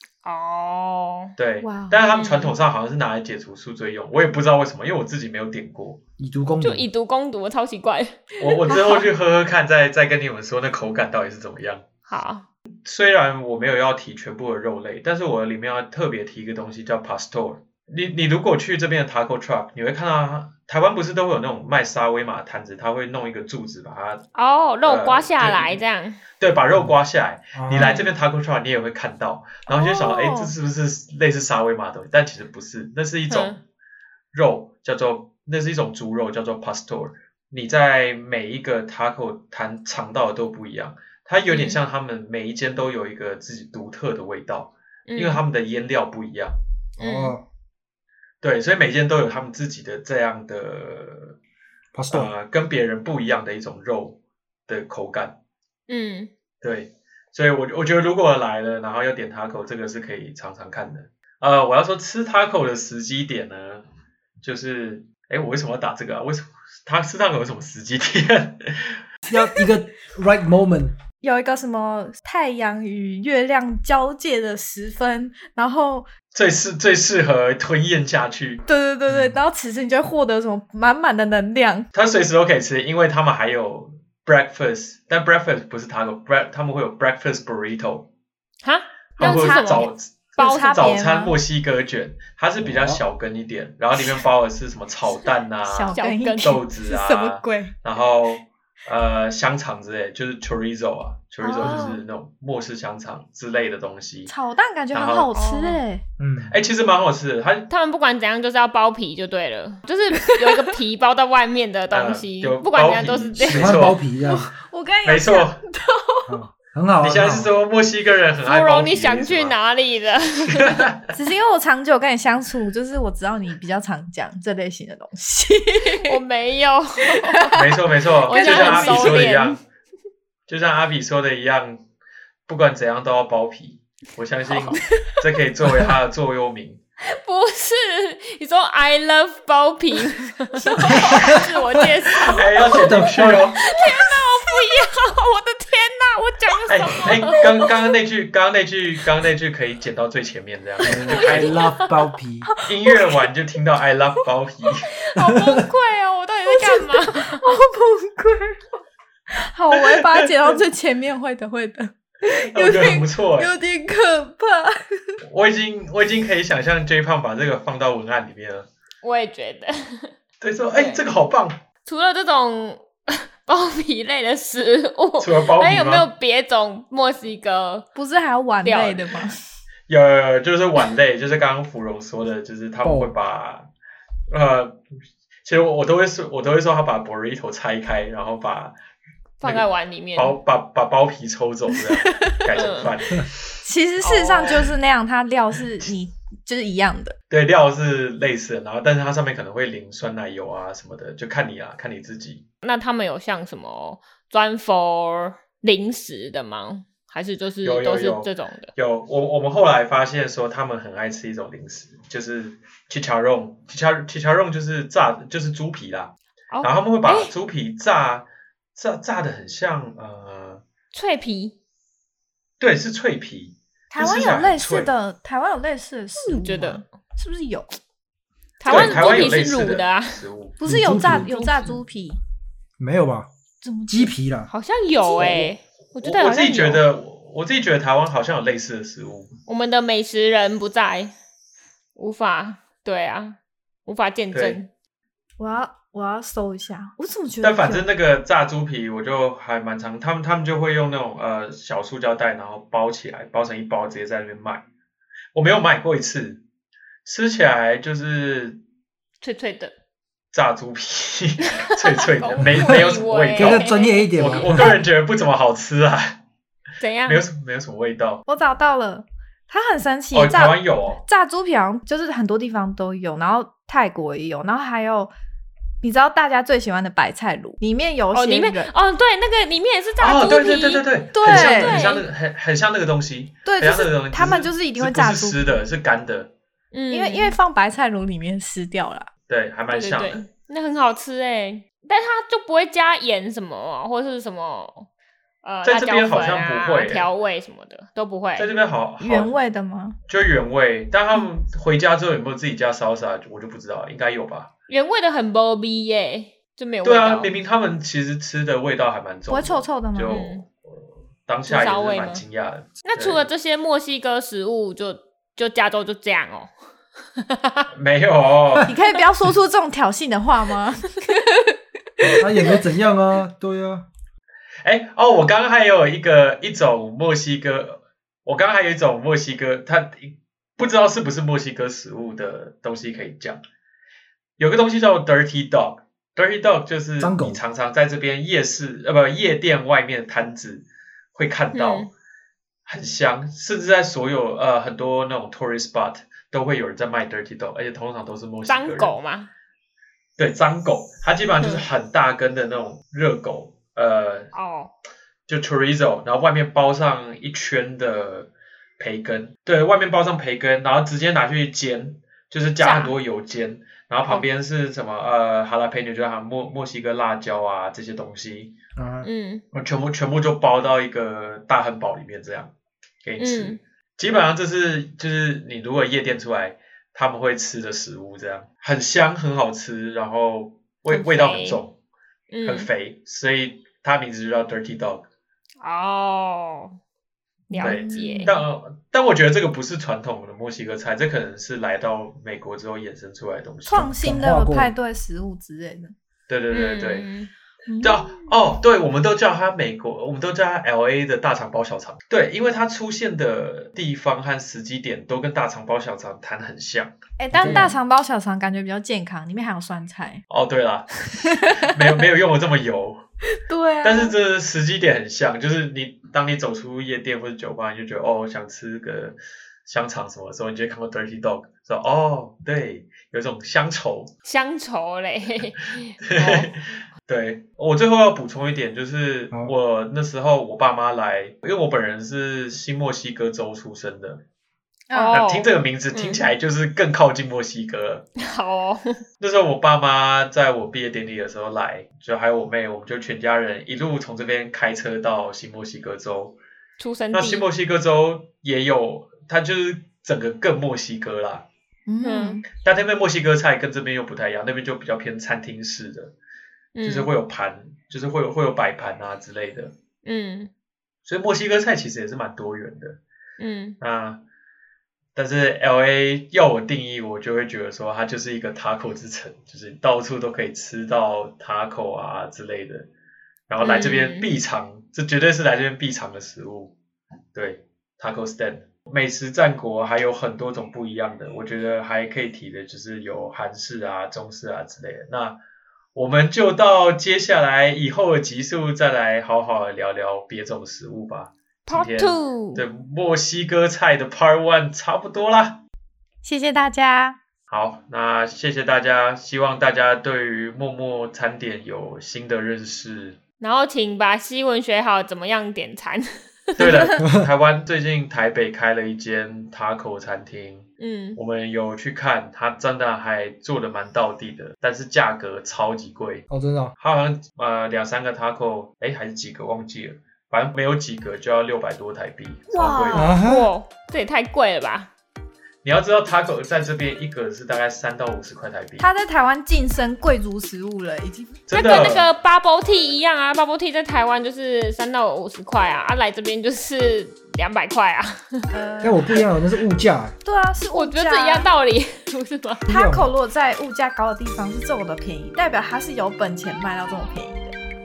哦，对哇，但是他们传统上好像是拿来解除宿醉用，我也不知道为什么，因为我自己没有点过。以毒攻毒就，以毒攻毒，超奇怪。我我之后去喝喝看，再再跟你们说那口感到底是怎么样。好，虽然我没有要提全部的肉类，但是我里面要特别提一个东西叫 pastor。你你如果去这边的 taco truck，你会看到它台湾不是都会有那种卖沙威玛的摊子，他会弄一个柱子把它哦，肉呃刮下对来这样，对把肉刮下来。啊你来哦这边 taco truck，你也会看到，然后你就想，哦哎、这是不是类似沙威玛的东西？但其实不是，那是一种嗯肉，叫做那是一种猪肉，叫做 pastor。你在每一个 taco 摊尝到的都不一样，它有点嗯像他们每一间都有一个自己独特的味道，嗯因为他们的腌料不一样，哦对，所以每间都有他们自己的这样的，pasta，呃跟别人不一样的一种肉的口感。嗯，对，所以我我觉得如果来了，然后要点 taco，这个是可以尝尝看的。呃，我要说吃 taco 的时机点呢，就是，哎，我为什么要打这个啊？为什么他吃 taco 有什么时机点？ 要一个 right moment，有一个什么太阳与月亮交界的时分，然后最适最适合吞咽下去，对对对对，嗯然后此时你就会获得什么满满的能量。它随时都可以吃，因为他们还有 breakfast，但 breakfast 不是 taco，break 他们会有 breakfast burrito，嗯哈，他那们会是有什早么？包有差早别吗餐墨西哥卷，它是比较小根一点，然后里面包的是什么炒蛋啊、小根一小根豆子是啊什么鬼？然后呃香肠之类，就是 chorizo 啊，chorizo 哦就是那种末世香肠之类的东西。炒蛋感觉很然后好吃哎、嗯，哎、其实蛮好吃的，它他们不管怎样就是要包皮就对了，就是有一个皮包到外面的东西，呃有不管怎样都是这没样。错喜欢包皮这样，我刚才有没错。想啊很好。你现在是很好说墨西哥人很爱芙包蓉，皮？你想去？哪里了？只是因为我长久跟你相处，就是我知道你比较常讲这类型的东西。 我没 有，没错没错， 我就想像阿很比说的一收样，就像阿比说的一样，不管怎样都要包皮。我相信这可以作为他的座右 铭。不是。你说 I love 包皮， 自我介绍。哎、要剪进去哦。我的天哪，我讲了哎什么？哎，刚刚刚那句，刚刚那句，刚刚那句可以剪到最前面这样。 I love 包皮，音乐完就听到 I love 包皮。好崩溃哦！我到底 在干嘛？我崩溃哦了。好，我会把它剪到最前面，会的，会的，有我觉得点很不错哎、有点可怕。我已经我已经可以想象 J 胖把这个放到文案里面了。我也觉得，对，说哎、对这个好棒，除了这种 包皮类的食物，除了包皮吗 还哎有没有别种墨西哥？不是还有碗类的吗？有有有，就是碗类， 就是刚刚芙蓉说的，就是他们会把呃，其实我我都会说，我都会说他把 burrito 拆开，然后把放在碗里面，包把把包皮抽走，这样改成 饭。嗯其实事实上就是那样，它料是你就是一样的。对，料是类似的，然后但是它上面可能会淋酸奶油啊什么的，就看你啊，看你自己。那他们有像什么专 for 零食的吗？还是就是有有都是有这种的？有我我们后来发现说，他们很爱吃一种零食，就是 chicharron，chicharron 就是炸，就是猪皮啦。哦然后他们会把诶猪皮炸炸炸的很像呃，脆皮，对，是脆皮。台湾有类似的，台湾有类似的食物吗，觉得是不是有？台嗯对湾台湾猪有皮类是似卤的啊，食物，不是有炸猪皮有炸猪皮？没有吧？怎么鸡皮啦，好像有哎、我觉得我好我自像己觉有。得，我我自己觉得台湾好像有类似的食物。我们的美食人不在，无法对啊，无法见证对。我要我要搜一下，我怎么觉得但有？反正那个炸猪皮，我就还蛮常，他们他们就会用那种呃小塑胶袋，然后包起来，包成一包，直接在那边卖。我没有买过一次，吃起来就是脆脆的，炸猪皮， 脆脆的， 好没贵没有什哦么味喂可以道再。专业一点吗？我我个人觉得不怎么好吃啊，怎嗯样没？有什么没有什么味道。我找到了，它很神奇，哦，台炸湾有哦，炸猪皮好像就是很多地方都有，然后泰国也有，然后还有你知道大家最喜欢的白菜卤，里面有哦，些里面人、哦，对，那个里面也是炸哦，猪皮，对对对对对，对很像很像那个很很像那个东西，对，很就像那个是东西。他们只就是一只定会不炸是猪皮，湿的，是干的，嗯，因为因为放白菜卤里面湿掉了。对，还蛮对对像的对。，那很好吃哎，但它就不会加盐什么啊或是什么呃在辣这椒边好粉像啊不会欸调味什么的都不会，在这边好好原味的吗？就原味，但他嗯们回家之后有没有自己加 salsa，我就不知道，应该有吧。原味的很 b 逼耶，就没有味对啊，道明。明他们其实吃的味道还蛮重的，不会臭臭的吗就、嗯呃当下至少也味是吗蛮惊讶的。 那除了这些墨西哥食物，就就加州就这样哦。没有，我你可以不要说出这种挑衅的话吗？他也没怎样啊，对啊，哎哦，我刚刚还有一个一种墨西哥，我刚刚还有一种墨西哥，它不知道是不是墨西哥食物的东西可以讲。有个东西叫 dirty dog，dirty dog 就是脏狗你常常在这边夜市呃不夜店外面的摊子会看到嗯，很香，甚至在所有呃很多那种 tourist spot 都会有人在卖 dirty dog，而且通常都是墨西哥脏人。狗嘛，对脏狗，它基本上就是嗯很大根的那种热狗，呃，哦，就 chorizo，然后外面包上一圈的培根，对外面包上培根，然后直接拿去煎，就是加炸哦很多油煎，然后旁边是什么、呃哈拉佩牛，就是还有墨墨西哥辣椒啊这些东西，啊，嗯我全部全部就包到一个大汉堡里面这样给你吃。嗯，基本上这是就是你如果夜店出来他们会吃的食物，这样很香很好吃，然后味很味道很肥重，嗯很肥，所以它名字就叫 Dirty Dog。哦，了对解。但呃但我觉得这个不是传统的墨西哥菜，这可能是来到美国之后衍生出来的东西。创新转化的过派对食物之类的。对对对对。嗯嗯对啊，哦，对，我们都叫它美国，我们都叫它 L A 的大肠包小肠。对，因为它出现的地方和时机点都跟大肠包小肠谈很像。哎、但对大肠包小肠感觉比较健康，里面还有酸菜。哦，对啦，没有没有用的这么油，对啊但是这时机点很像，就是你当你走出夜店或者酒吧，你就觉得哦，想吃个香肠什么的时候，你就会看过 Dirty Dog，说哦，对，有一种乡愁。乡 愁嘞，哦对我最后要补充一点，就是好我那时候我爸妈来，因为我本人是新墨西哥州出生的，嗯那哦听这个名字嗯听起来就是更靠近墨西哥了。好哦，那时候我爸妈在我毕业典礼的时候来，就还有我妹，我们就全家人一路从这边开车到新墨西哥州。出生地那新墨西哥州也有，它就是整个更墨西哥啦。嗯，但那边墨西哥菜跟这边又不太一样，那边就比较偏餐厅式的，就是会有盘，就是会有会有摆盘啊之类的。嗯所以墨西哥菜其实也是蛮多元的。嗯那但是 L A 要我定义，我就会觉得说它就是一个 taco 之城，就是到处都可以吃到 taco 啊之类的，然后来这边嗯必尝，这绝对是来这边必尝的食物。对，taco stand 美食战国还有很多种不一样的，我觉得还可以提的就是有韩式啊、中式啊之类的。那我们就到接下来以后的集数再来好好地聊聊别种食物吧。今 Part 天 Two，对，墨西哥菜的 Part One 差不多啦。谢谢大家，好，那谢谢大家，希望大家对于默默餐点有新的认 识。然后请把西文学好，怎么样点餐？ 对了，台湾最近台北开了一间 taco 餐厅，嗯，我们有去看，它真的还做的蛮到地的，但是价格超级贵，哦，真的哦、它好像呃两三个 taco，哎还是几个忘记了，反正没有几个就要六百多台币，超嗯贵的。啊哈，哇，这也太贵了吧！你要知道 taco 在这边一个是大概三到五十块台币，他在台湾晋升贵族食物了，已经。真那的跟那个 Bubble Tea 一样啊，Bubble Tea 在台湾就是三到五十块啊，啊来这边就是两百块啊，呃，但我不一样，那是物价欸，对啊，是我物觉得价这一样。道理， 不是吗？一他样口如果在物价高的地方是这么的便宜，代表他是有本钱卖到这么便宜